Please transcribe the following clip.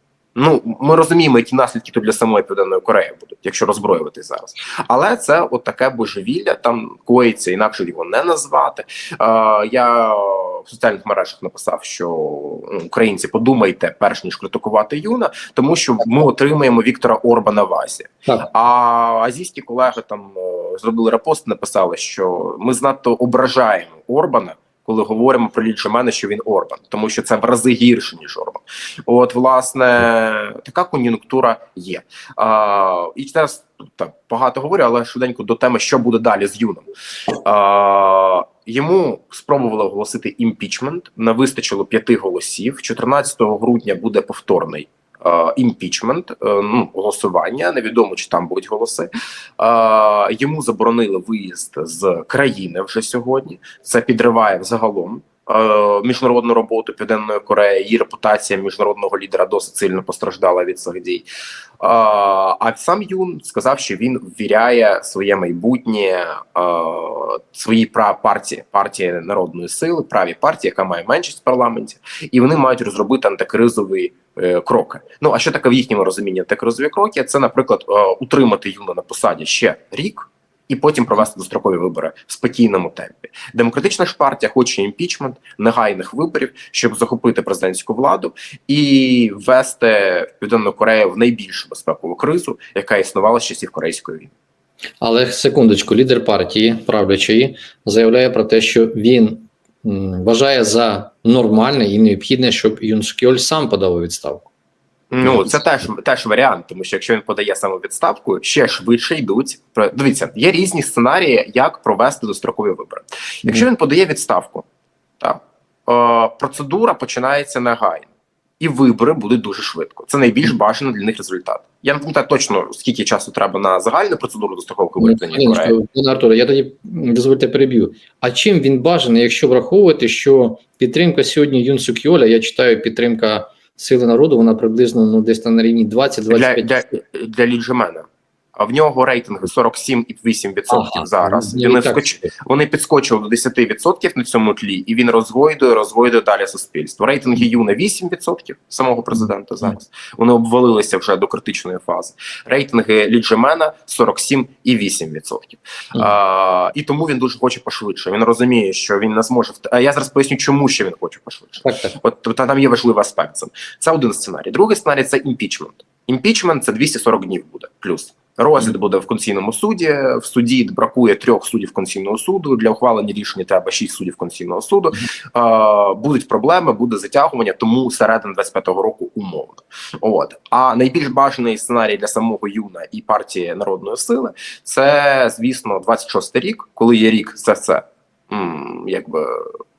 Ну, ми розуміємо, які наслідки тут для самої південної Кореї будуть, якщо роззброювати зараз. Але це от таке божевілля там коїться, інакше його не назвати. Е, я в соціальних мережах написав, що ну, українці подумайте, перш ніж критикувати юна, тому що ми отримаємо Віктора Орбана в. Так. А азійські колеги там е, зробили репост, написали, що ми знато ображаємо Орбана. Коли говоримо про Лічемена, що він Орбан, тому що це в рази гірше ніж Орбан. От, власне, така кон'юнктура є. А, і зараз так багато говорю, але швиденько до теми, що буде далі з юном. А, йому спробували оголосити імпічмент. Не вистачило п'яти голосів. 14 грудня буде повторний. Е, Імпічмент, е, ну голосування. Невідомо чи там будуть голоси. Е, Йому заборонили виїзд з країни вже сьогодні. Це підриває взагалом міжнародну роботу Південної Кореї. Її репутація міжнародного лідера досить сильно постраждала від цих дій. Е, а сам Юн сказав, що він ввіряє своє майбутнє е, своїй партії партії народної сили, правій партії, яка має меншість в парламенті, і вони мають розробити антикризові е, кроки. Ну а що таке в їхньому розумінні антикризові кроки? Це, наприклад, е, утримати юна на посаді ще рік. І потім провести дострокові вибори в спокійному темпі. Демократична ж партія хоче імпічмент негайних виборів, щоб захопити президентську владу і ввести Південну Корею в найбільшу безпекову кризу, яка існувала з часів Корейської війни. Але секундочку, лідер партії правлячої заявляє про те, що він вважає за нормальне і необхідне, щоб Юн Скьоль сам подав у відставку. Ну це теж теж варіант, тому що якщо він подає самовідставку, ще швидше йдуть. Дивіться, є різні сценарії, як провести дострокові вибори. Якщо він подає відставку, так, е, процедура починається негайно, і вибори будуть дуже швидко. Це найбільш бажано для них результат. Я не пам'ятаю точно скільки часу треба на загальну процедуру дострокових Ну, виборів Кореї. Пане Артуре, я тоді дозвольте переб'ю. А чим він бажаний, якщо враховувати, що підтримка сьогодні Юн Сукьоля, я читаю підтримка Сили народу, вона приблизно ну десь на рівні для, 20-25%. для, для Ліджемена. А в нього рейтинги 47,8% Ага, зараз. ну, і так вскоч... вони підскочили до 10% на цьому тлі, і він розгойдує, розгойдує далі суспільство. Рейтинги Юна 8% самого президента зараз. Вони обвалилися вже до критичної фази. Рейтинги Ліджемена 47,8%. Мгм. А, і тому він дуже хоче пошвидше. Він розуміє, що він не зможе А я зараз поясню, чому ще він хоче пошвидше. Так, так. От та- там є важливий аспект. Це один сценарій. Другий сценарій це імпічмент. Імпічмент це 240 днів буде плюс. Розгляд буде в Конституційному суді. В суді бракує трьох суддів Конституційного суду. Для ухвалення рішення треба шість суддів Конституційного суду. Будуть проблеми, буде затягування, тому середина 25-го року умовно. От а найбільш бажаний сценарій для самого юна і партії народної сили це, звісно, 26-й рік, коли є рік це все. Якби